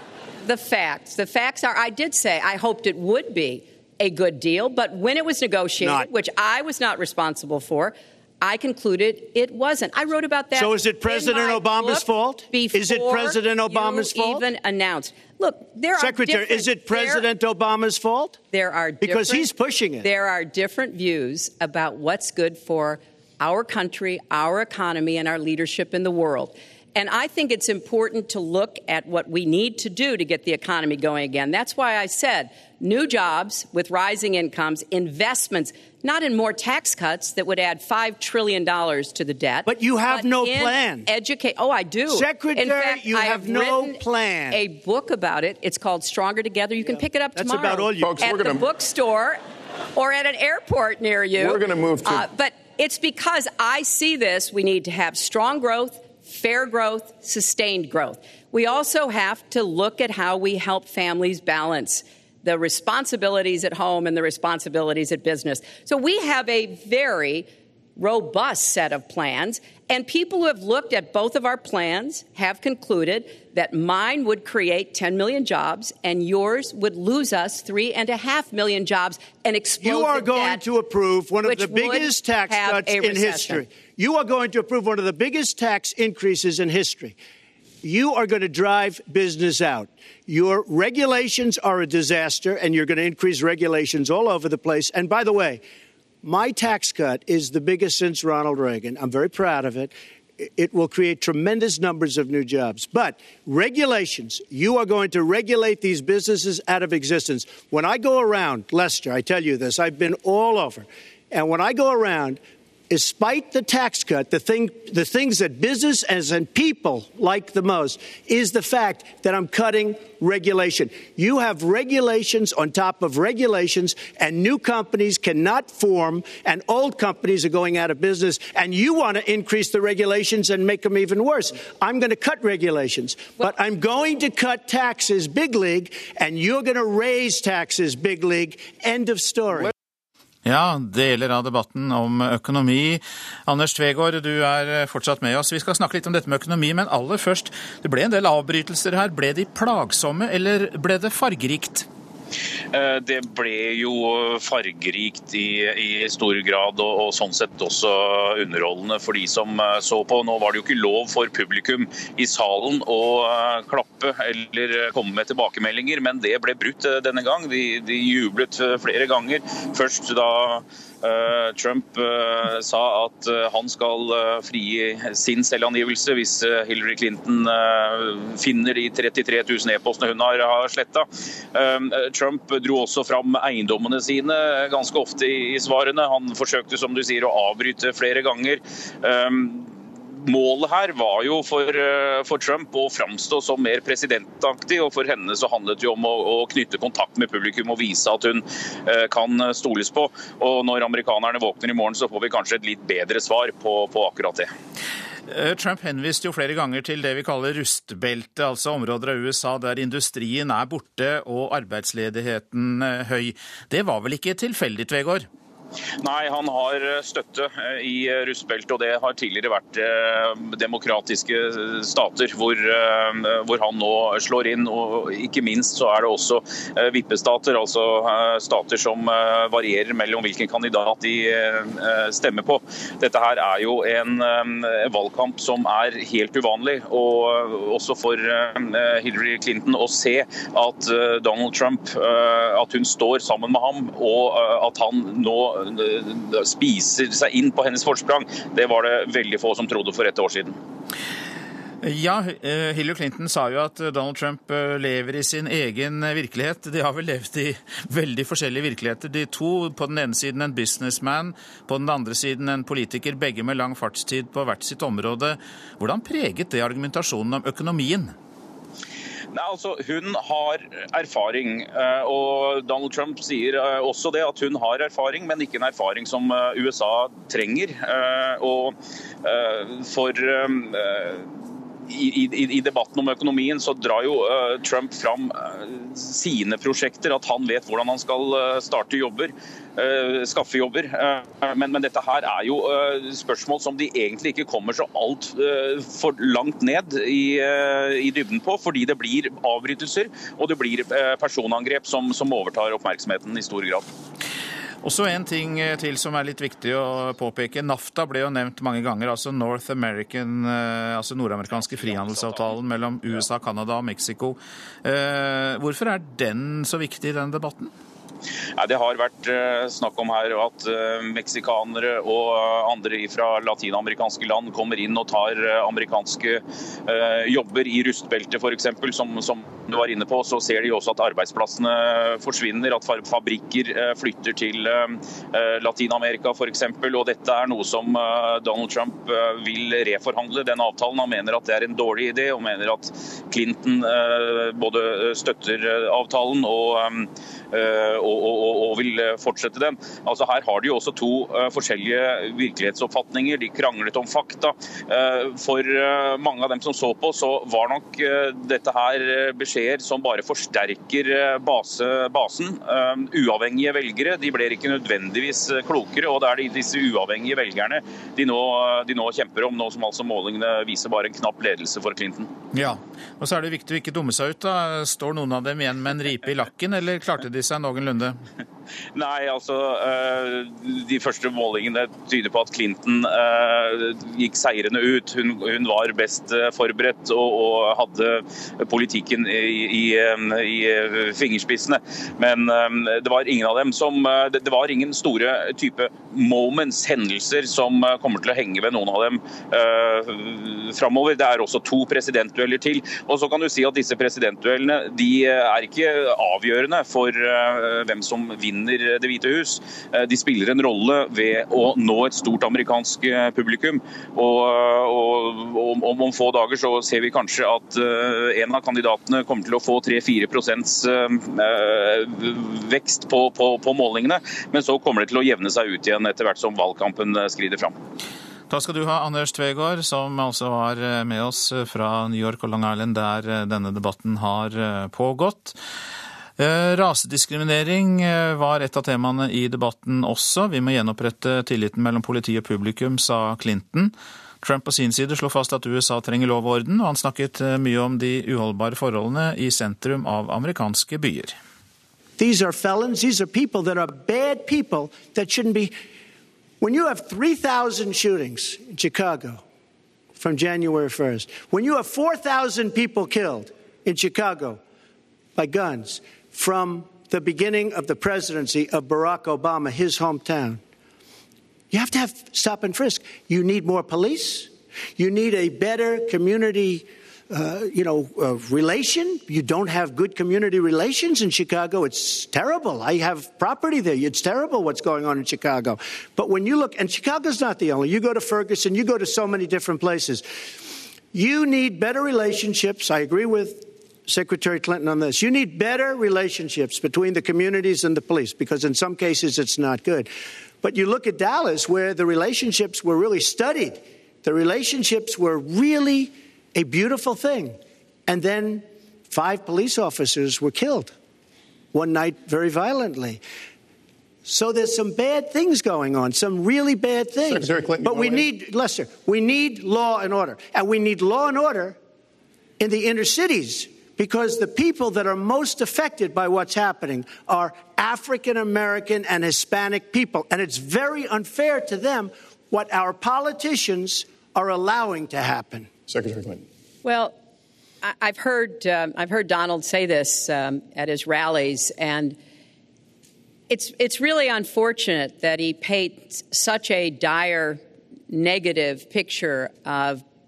the facts. The facts are I did say I hoped it would be a good deal, but when it was negotiated, Not. which I was not responsible for, I concluded it wasn't. I wrote about that. So is it President Obama's fault? Is it President Obama's you fault? Even announced. Look, there Secretary, are different- is it there- President Obama's fault? There are Because he's pushing it. There are different views about what's good for our country, our economy, and our leadership in the world. And I think it's important to look at what we need to do to get the economy going again. That's why I said new jobs with rising incomes, investments, not in more tax cuts that would add $5 trillion to the debt. But you have but no in plan. Educate. Oh, I do. Secretary, fact, you I have no plan. A book about it. It's called Stronger Together. You can pick it up That's tomorrow. about all you- Folks, at we're the gonna- bookstore or at an airport near you. We're gonna move to- Uh, but it's because I see this. We need to have strong growth, fair growth, sustained growth. We also have to look at how we help families balance the responsibilities at home and the responsibilities at business. So we have a very robust set of plans, and people who have looked at both of our plans have concluded that mine would create 10 million jobs and yours would lose us three and a half million jobs and explode You are going to approve one of the biggest tax cuts in recession. history. You are going to approve one of the biggest tax increases in history. You are going to drive business out. Your regulations are a disaster, and you're going to increase regulations all over the place. And by the way, my tax cut is the biggest since Ronald Reagan. I'm very proud of it. It will create tremendous numbers of new jobs. But regulations, you are going to regulate these businesses out of existence. When I go around, Lester, I tell you this, I've been all over. And when I go around, despite the tax cut, the thing, the things that businesses and people like the most is the fact that I'm cutting regulation. You have regulations on top of regulations, and new companies cannot form, and old companies are going out of business. And you want to increase the regulations and make them even worse. I'm going to cut regulations, but I'm going to cut taxes, big league, and you're going to raise taxes, big league. End of story. Ja, deler av debatten om økonomi. Anders Tvegård, du er fortsatt med oss. Vi skal snakke litt om dette med økonomi, men aller først. Det ble en del avbrytelser her. Ble de plagsomme, eller ble det fargerikt? Eh, Det ble jo fargerikt i, i stor grad, og, og sånn sett også underholdende for de som eh, så på. Nå var det jo ikke lov for publikum i salen å eh, klappe eller komme med tilbakemeldinger, men det ble brutt denne gang. De, de jublet flere ganger. Først da Trump eh, sa at eh, han skal eh, frigi sin selvangivelse hvis eh, Hillary Clinton eh, finner de 33 000 e-postene hun har, sletta. Trump dro også fram eiendommene sine ganske ofte i svarene. Han forsøkte som du sier, å avbryte flere ganger. Målet her var jo for, eh, for Trump å framstå som mer presidentaktig, og for henne så handlet det om å, å knytte kontakt med publikum og vise at hun eh, kan stoles på. Og når amerikanerne våkner i morgen, så får vi kanskje et litt bedre svar på, på akkurat det. Eh, Trump henviste jo flere ganger til det vi kaller rustbeltet, altså områder av USA der industrien er borte og arbeidsledigheten eh, høy. Det var vel ikke tilfeldig, Tvegård? Nei, han har støtte eh, i rustbeltet, og det har tidligere vært eh, demokratiske stater hvor, eh, hvor, han nå slår inn. Og ikke minst så er det også eh, vippestater, altså eh, stater som eh, varierer mellom hvilken kandidat de eh, stemmer på. Dette her er jo en eh, valgkamp som er helt uvanlig, og også for eh, Hillary Clinton å se at eh, Donald Trump eh, at hun står sammen med ham, og eh, at han nå eh, spiser seg inn på hennes forsprang. Det var det veldig få som trodde for et år siden. Ja, eh, Hillary Clinton sa jo at Donald Trump eh, lever i sin egen virkelighet. De har vel levd i veldig forskjellige virkeligheter, de to. På den ene siden en businessman, på den andre siden en politiker, begge med lang fartstid på hvert sitt område. Hvordan preget det argumentasjonen om økonomien? Nei, altså, Hun har erfaring, eh, og Donald Trump sier eh, også det at hun har erfaring, men ikke en erfaring som eh, USA trenger. Og for i, i, I debatten om økonomien så drar jo uh, Trump fram uh, sine prosjekter, at han vet hvordan han skal uh, starte jobber, skaffe jobber. Men, men dette her er jo spørsmål som de egentlig ikke kommer så altfor langt ned i, i dybden på, fordi det blir avbrytelser og det blir personangrep som, som overtar oppmerksomheten i stor grad. Også en ting til som er litt viktig å påpeke. NAFTA ble jo nevnt mange ganger, altså North American, eh, altså nordamerikanske frihandelsavtalen mellom USA, Canada og Mexico. Eh, Hvorfor er den så viktig i den debatten? Ja, det har vært snakk om her at meksikanere og andre fra latinamerikanske land kommer inn og tar amerikanske jobber i rustbeltet f.eks. Som, som du var inne på, så ser de også at arbeidsplassene forsvinner, at fabrikker flytter til Latin-Amerika f.eks. Og dette er noe som Donald Trump vil reforhandle, den avtalen. Han mener at det er en dårlig idé, og mener at Clinton både støtter avtalen og Eh, og, og, og, vil fortsette den. Altså Her har de jo også to eh, forskjellige virkelighetsoppfatninger. De kranglet om fakta. Eh, for mange av dem som så på, så var nok dette her beskjeder som bare forsterker base, basen. Uavhengige velgere de blir ikke nødvendigvis klokere, og det er disse uavhengige velgerne de nå, de nå kjemper om, nå som altså målingene viser bare en knapp ledelse for Clinton. Ja, og så er det viktig å ikke dumme seg ut. da. Står noen av dem igjen med en ripe i lakken, eller klarte de seg noenlunde? Miranda. Nei, altså eh, De første målingene tyder på at Clinton eh, gikk seirende ut. Hun, hun var best eh, forberedt og, og hadde politikken i, i, i, fingerspissene. Men det var ingen av dem som Det var ingen store type moments, hendelser, som kommer til å henge ved noen av dem framover. Det er også to presidentdueller til. Og så kan du si at disse presidentduellene de er ikke avgjørende for hvem som vinner vinner Det hvite hus. Eh, de spiller en rolle ved å nå et stort amerikansk eh, publikum. Og, og, og om, om få dager så ser vi kanskje at eh, en av kandidatene kommer til å få 3-4% vekst på, på, på målingene. Men så kommer det til å jevne seg ut igjen etter hvert som valgkampen skrider fram. Takk skal du ha, Anders Tvegård, som altså var med oss fra New York og Long Island, der denne debatten har pågått. Eh, rasediskriminering eh, var et av temaene i debatten også. Vi må gjenopprette tilliten mellom politi og publikum, sa Clinton. Trump på sin side slo fast at USA trenger lov og orden, og han snakket eh, mye om de uholdbare forholdene i sentrum av amerikanske byer. These are felons. These are people that are bad people that shouldn't be. When you have 3,000 shootings in Chicago from January 1st, when you have 4,000 people killed in Chicago by guns, from the beginning of the presidency of Barack Obama, his hometown. You have to have stop and frisk. You need more police. You need a better community, uh, you know, uh, relation. You don't have good community relations in Chicago. It's terrible. I have property there. It's terrible what's going on in Chicago. But when you look, and Chicago's not the only. You go to Ferguson. You go to so many different places. You need better relationships. I agree with Secretary Clinton on this. You need better relationships between the communities and the police because in some cases it's not good. But you look at Dallas where the relationships were really studied. The relationships were really a beautiful thing. And then five police officers were killed one night very violently. So there's some bad things going on, some really bad things. Clinton, but we need, Lester, we need law and order. And we need law and order in the inner cities because the people that are most affected by what's happening are African American and Hispanic people. And it's very unfair to them what our politicians are allowing to happen. Secretary Clinton. Well, I've heard, um, I've heard Donald say this um, at his rallies, and it's, it's really unfortunate that he paints such a dire negative picture of